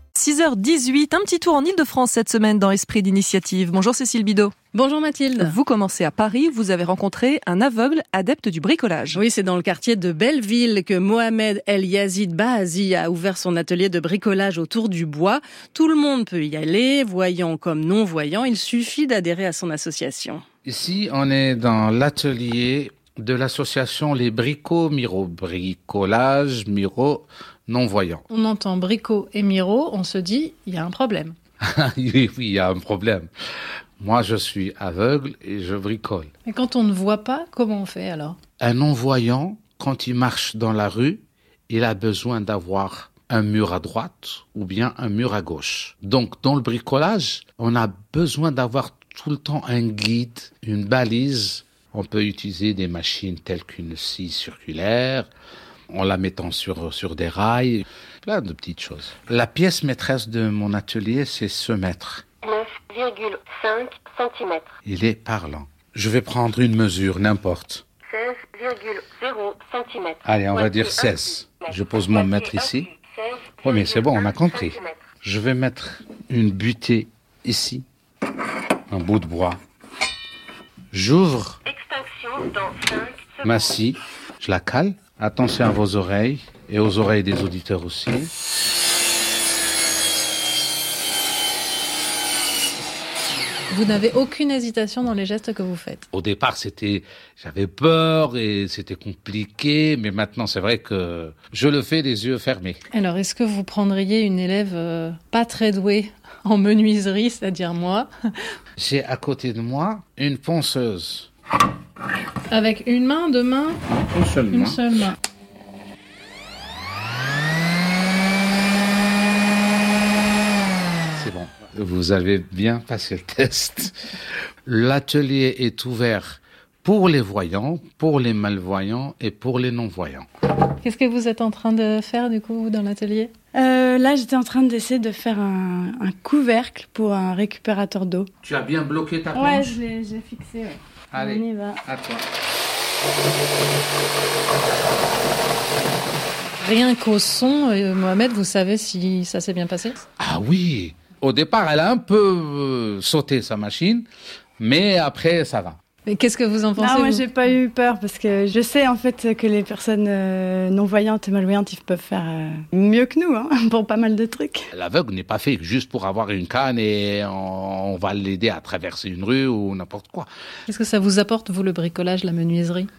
6h18, un petit tour en Ile-de-France cette semaine dans Esprit d'initiative. Bonjour Cécile Bidot. Bonjour Mathilde. Vous commencez à Paris, vous avez rencontré un aveugle adepte du bricolage. Oui, c'est dans le quartier de Belleville que Mohamed El Yazid Bahazi a ouvert son atelier de bricolage autour du bois. Tout le monde peut y aller, voyant comme non-voyant, il suffit d'adhérer à son association. Ici, on est dans l'atelier de l'association Les Bricots Miro. Bricolage, Miro, non-voyant. On entend Brico et Miro, on se dit, il y a un problème. oui, oui, il y a un problème. Moi, je suis aveugle et je bricole. Mais quand on ne voit pas, comment on fait alors Un non-voyant, quand il marche dans la rue, il a besoin d'avoir un mur à droite ou bien un mur à gauche. Donc, dans le bricolage, on a besoin d'avoir tout le temps un guide, une balise. On peut utiliser des machines telles qu'une scie circulaire, en la mettant sur, sur des rails, plein de petites choses. La pièce maîtresse de mon atelier, c'est ce mètre. 9,5 cm. Il est parlant. Je vais prendre une mesure, n'importe. 16,0 cm. Allez, on va dire 16. Je pose mon mètre ici. Oui, mais c'est bon, on a compris. Je vais mettre une butée ici, un bout de bois. J'ouvre Extinction dans 5 secondes. ma scie, je la cale. Attention à vos oreilles et aux oreilles des auditeurs aussi. Vous n'avez aucune hésitation dans les gestes que vous faites. Au départ, c'était, j'avais peur et c'était compliqué, mais maintenant, c'est vrai que je le fais les yeux fermés. Alors, est-ce que vous prendriez une élève euh, pas très douée en menuiserie, c'est-à-dire moi, J'ai à côté de moi une ponceuse. avec une main, deux mains, Une seule une seule main C'est bon. Vous avez bien passé le test. L'atelier est ouvert pour les voyants, pour les malvoyants et pour les non-voyants. Qu'est-ce que vous êtes en train de faire du coup dans l'atelier Euh, là, j'étais en train d'essayer de faire un, un couvercle pour un récupérateur d'eau. Tu as bien bloqué ta l'ai fixé. Allez, y va. à toi. Rien qu'au son, euh, Mohamed, vous savez si ça s'est bien passé Ah oui Au départ, elle a un peu euh, sauté sa machine, mais après, ça va. Mais Qu'est-ce que vous en pensez Non, Ah, moi, vous j'ai pas eu peur parce que je sais en fait que les personnes euh, non-voyantes et malvoyantes, ils peuvent faire euh, mieux que nous hein, pour pas mal de trucs. L'aveugle n'est pas fait juste pour avoir une canne et on, on va l'aider à traverser une rue ou n'importe quoi. Qu'est-ce que ça vous apporte, vous, le bricolage, la menuiserie